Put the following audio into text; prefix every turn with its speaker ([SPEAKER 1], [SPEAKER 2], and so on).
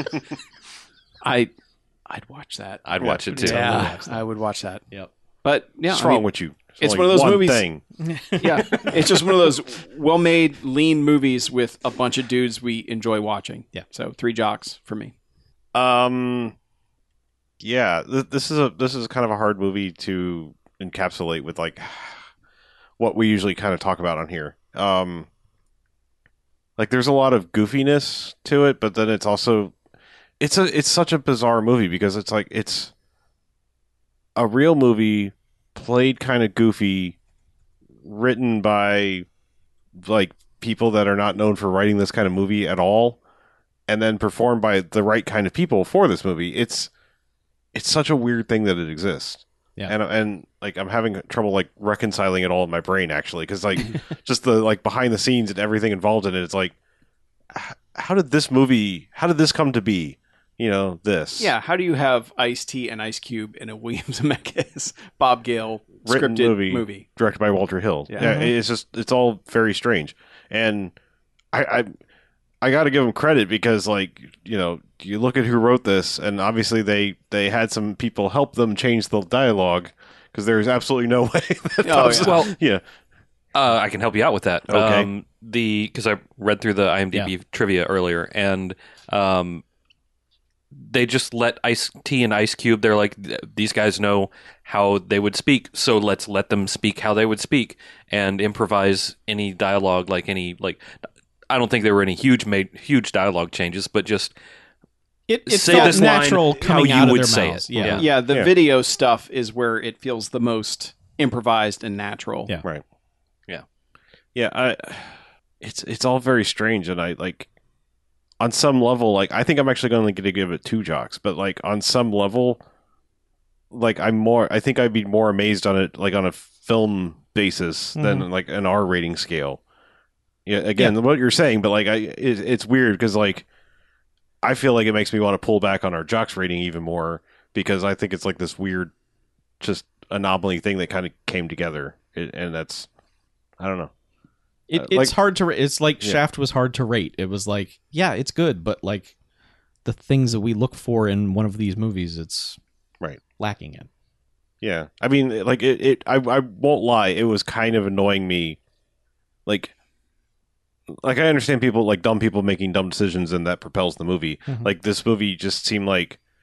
[SPEAKER 1] I I'd watch that.
[SPEAKER 2] I'd watch it too.
[SPEAKER 1] yeah, I would watch that.
[SPEAKER 3] Yep.
[SPEAKER 1] But yeah,
[SPEAKER 4] What's
[SPEAKER 1] I
[SPEAKER 4] wrong
[SPEAKER 1] mean,
[SPEAKER 4] with you? There's
[SPEAKER 1] it's
[SPEAKER 4] only
[SPEAKER 1] one of those movies-
[SPEAKER 4] Thing.
[SPEAKER 1] yeah, it's just one of those well-made, lean movies with a bunch of dudes we enjoy watching.
[SPEAKER 3] Yeah.
[SPEAKER 1] so three jocks for me.
[SPEAKER 4] Um, yeah, th- this is a this is kind of a hard movie to encapsulate with like what we usually kind of talk about on here. Um, like there's a lot of goofiness to it, but then it's also it's a it's such a bizarre movie because it's like it's a real movie played kind of goofy, written by like people that are not known for writing this kind of movie at all and then performed by the right kind of people for this movie. It's it's such a weird thing that it exists.
[SPEAKER 3] Yeah.
[SPEAKER 4] And and like I'm having trouble like reconciling it all in my brain actually cuz like just the like behind the scenes and everything involved in it it's like h- how did this movie how did this come to be? You know, this.
[SPEAKER 1] Yeah, how do you have Ice T and Ice Cube in a William Zemeckis, Bob Gale
[SPEAKER 4] Written
[SPEAKER 1] scripted
[SPEAKER 4] movie.
[SPEAKER 1] movie?
[SPEAKER 4] directed by Walter Hill. Yeah,
[SPEAKER 1] Yeah.
[SPEAKER 4] it's just it's all very strange, and I I, I got to give him credit because like you know you look at who wrote this, and obviously they they had some people help them change the dialogue because there's absolutely no way. That
[SPEAKER 1] Oh,
[SPEAKER 4] that was-
[SPEAKER 2] Well,
[SPEAKER 4] yeah.
[SPEAKER 2] Uh, I can help you out with that.
[SPEAKER 4] Okay.
[SPEAKER 2] Um, the because I read through the IMDb trivia earlier, and um, they just let Ice T and Ice Cube. They're like "Th- these guys know how they would speak, so let's let them speak how they would speak and improvise any dialogue, like any like. I don't think there were any huge made huge dialogue changes, but just
[SPEAKER 3] It, it
[SPEAKER 2] Say
[SPEAKER 3] felt
[SPEAKER 2] this line
[SPEAKER 3] natural
[SPEAKER 2] how
[SPEAKER 3] coming
[SPEAKER 2] you
[SPEAKER 3] out of
[SPEAKER 2] would
[SPEAKER 3] their
[SPEAKER 2] say
[SPEAKER 3] mouths.
[SPEAKER 2] it.
[SPEAKER 3] Yeah.
[SPEAKER 2] Yeah.
[SPEAKER 1] Yeah, the
[SPEAKER 4] Yeah.
[SPEAKER 1] video stuff is where it feels the most improvised and natural.
[SPEAKER 3] Yeah.
[SPEAKER 4] Right.
[SPEAKER 2] Yeah.
[SPEAKER 4] Yeah, I it's it's all very strange and I like on some level like I think I'm actually going to give it two jocks, but like on some level like I'm more I think I'd be more amazed on it like on a film basis than like an R rating scale. Yeah, again, what you're saying, but like I it, it's weird cuz like I feel like it makes me want to pull back on our jocks rating even more because I think it's like this weird just anomaly thing that kind of came together it, and that's I don't know.
[SPEAKER 3] It,
[SPEAKER 4] Uh,
[SPEAKER 3] it's
[SPEAKER 4] like-
[SPEAKER 3] hard to. ra- It's like
[SPEAKER 4] Yeah.
[SPEAKER 3] Shaft was hard to rate. It was like, yeah, it's good, but like the things that we look for in one of these movies, it's
[SPEAKER 4] Right.
[SPEAKER 3] lacking in.
[SPEAKER 4] Yeah, I mean, it- like it, it I, I won't lie, it was kind of annoying me. Like, like I understand people like dumb people making dumb decisions and that propels the movie. Like this movie just seemed like